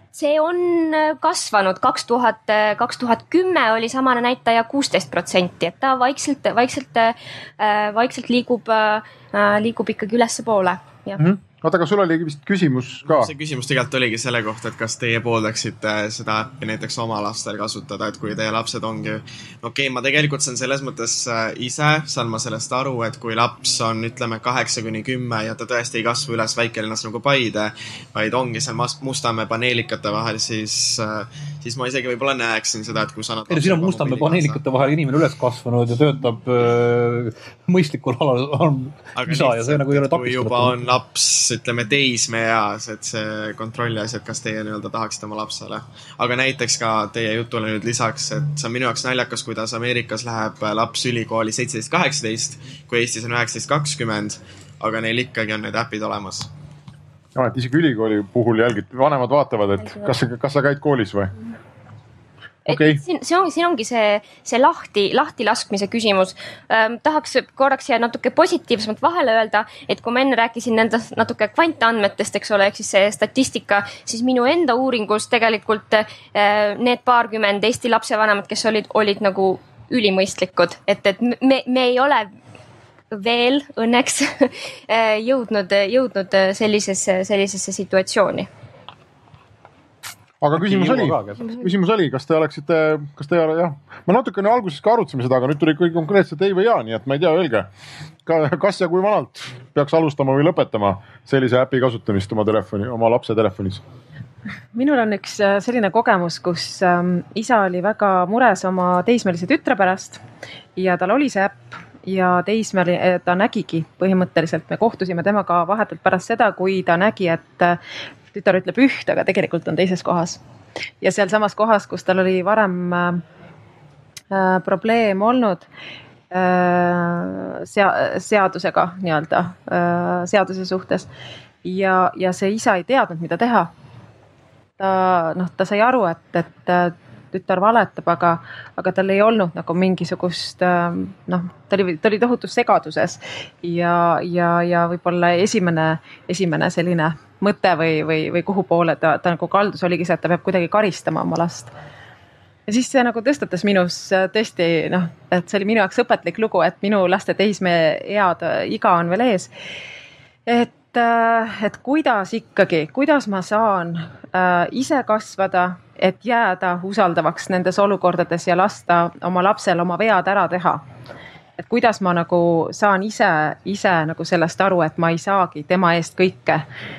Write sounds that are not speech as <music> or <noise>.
see on äh, kasvanud, kaks tuhat, kaks tuhat kümme oli samane näitaja kuusteist protsenti, et ta vaikselt, vaikselt, vaikselt liigub, liigub ikkagi ülespoole, jah. Mhm. oota, aga sul oli vist küsimus ka? see küsimus tegelikult oligi selle kohta, et kas teie pooldaksite seda äppi näiteks oma lastel kasutada, et kui teie lapsed ongi. okei okay,, ma tegelikult saan selles mõttes äh, ise, saan ma sellest aru, et kui laps on, ütleme kaheksa kuni kümme ja ta tõesti ei kasva üles väikelinnas nagu Paide, vaid ongi seal Mustamäe paneelikate vahel, siis, siis ma isegi võib-olla näeksin seda, et kui sa ei no siin on Mustamäe paneelikute vahel inimene üles kasvanud ja töötab öö, mõistlikul alal, on isa ja see nagu ei ole kui juba on laps, ütleme teismeeas, et see kontrolli asi, et kas teie nii-öelda tahaksite oma lapsele. aga näiteks ka teie jutule nüüd lisaks, et see on minu jaoks naljakas, kuidas Ameerikas läheb laps ülikooli seitseteist, kaheksateist, kui Eestis on üheksateist, kakskümmend, aga neil ikkagi on need äpid olemas. et isegi ülikooli puhul jälgid, vanemad vaatavad, et kas sa, kas sa käid koolis või? Et siin, see ongi, siin ongi see, see lahti, lahtilaskmise küsimus. Ähm,. tahaks korraks siia natuke positiivsemalt vahele öelda, et kui ma enne rääkisin nendest natuke kvantandmetest, eks ole, ehk siis see statistika, siis minu enda uuringus tegelikult äh, need paarkümmend Eesti lapsevanemat, kes olid, olid nagu ülimõistlikud, et, et me, me ei ole veel õnneks <laughs> jõudnud, jõudnud sellisesse, sellisesse situatsiooni aga küsimus oli, küsimus oli, kas te oleksite, kas te jah, me natukene alguses ka arutasime seda, aga nüüd tuli ikkagi konkreetselt ei või jaa, nii et ma ei tea, öelge. kas ja kui vanalt peaks alustama või lõpetama sellise äpi kasutamist oma telefoni, oma lapse telefonis? minul on üks äh, selline kogemus, kus ähm, isa oli väga mures oma teismelise tütre pärast ja tal oli see äpp ja teismeli, ta nägigi põhimõtteliselt, me kohtusime temaga vahetult pärast seda, kui ta nägi, et äh, tütar ütleb üht, aga tegelikult on teises kohas. ja sealsamas kohas, kus tal oli varem äh, äh, probleem olnud äh, sea-, seadusega nii-öelda äh,, seaduse suhtes. Ja, ja see isa ei teadnud, mida teha. Ta noh, ta sai aru, et, et äh, tütar valetab, aga, aga tal ei olnud nagu mingisugust ähm, noh, ta oli, ta oli tohutus segaduses. Ja, ja, ja võib-olla esimene, esimene selline mõte või, või, või kuhu poole ta, ta nagu kaldus, oligi see, et ta peab kuidagi karistama oma last ja siis see nagu tõstatas minus äh, tõesti noh, et see oli minu jaoks õpetlik lugu, et minu laste teismeead, iga on veel ees. et, et kuidas ikkagi, kuidas ma saan äh, ise kasvada, et jääda usaldavaks nendes olukordades ja lasta oma lapsel oma vead ära teha et kuidas ma nagu saan ise, ise nagu sellest aru, et ma ei saagi tema eest kõike